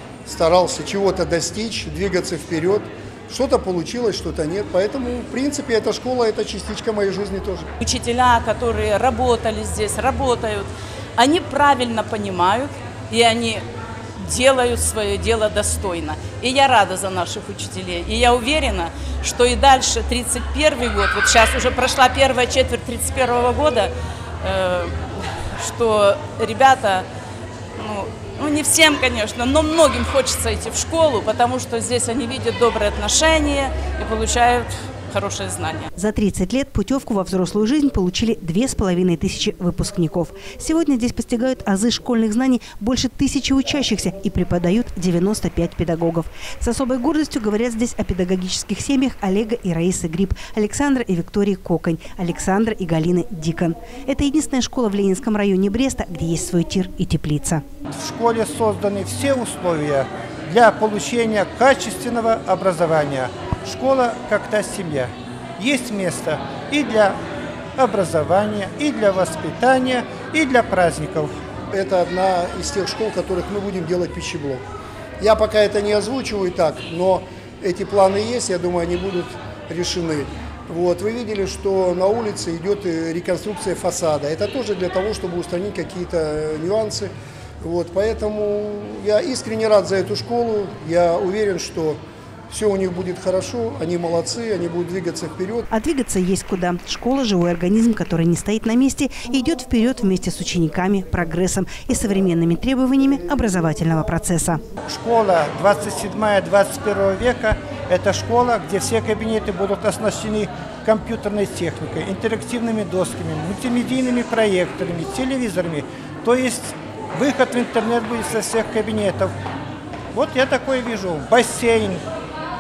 старался чего-то достичь, двигаться вперед. Что-то получилось, что-то нет. Поэтому, в принципе, эта школа – это частичка моей жизни тоже. Учителя, которые работали здесь, работают, они правильно понимают, и они делают свое дело достойно. И я рада за наших учителей. И я уверена, что и дальше, 31 год, вот сейчас уже прошла первая четверть 31 года, э, что ребята ну, ну, не всем, конечно, но многим хочется идти в школу, потому что здесь они видят добрые отношения и получают хорошее знание. За 30 лет путевку во взрослую жизнь получили две с половиной тысячи выпускников. Сегодня здесь постигают азы школьных знаний больше тысячи учащихся и преподают 95 педагогов. С особой гордостью говорят здесь о педагогических семьях Олега и Раисы Гриб, Александра и Виктории Коконь, Александра и Галины Дикон. Это единственная школа в Ленинском районе Бреста, где есть свой тир и теплица. В школе созданы все условия для получения качественного образования – школа как та семья. Есть место и для образования, и для воспитания, и для праздников. Это одна из тех школ, в которых мы будем делать пищеблок. Я пока это не озвучиваю так, но эти планы есть, я думаю, они будут решены. Вот, вы видели, что на улице идет э, реконструкция фасада. Это тоже для того, чтобы устранить какие-то э, нюансы. Вот, поэтому я искренне рад за эту школу. Я уверен, что все у них будет хорошо, они молодцы, они будут двигаться вперед. А двигаться есть куда. Школа – живой организм, который не стоит на месте и идет вперед вместе с учениками, прогрессом и современными требованиями образовательного процесса. Школа 27-21 века – это школа, где все кабинеты будут оснащены компьютерной техникой, интерактивными досками, мультимедийными проекторами, телевизорами. То есть выход в интернет будет со всех кабинетов. Вот я такое вижу. Бассейн,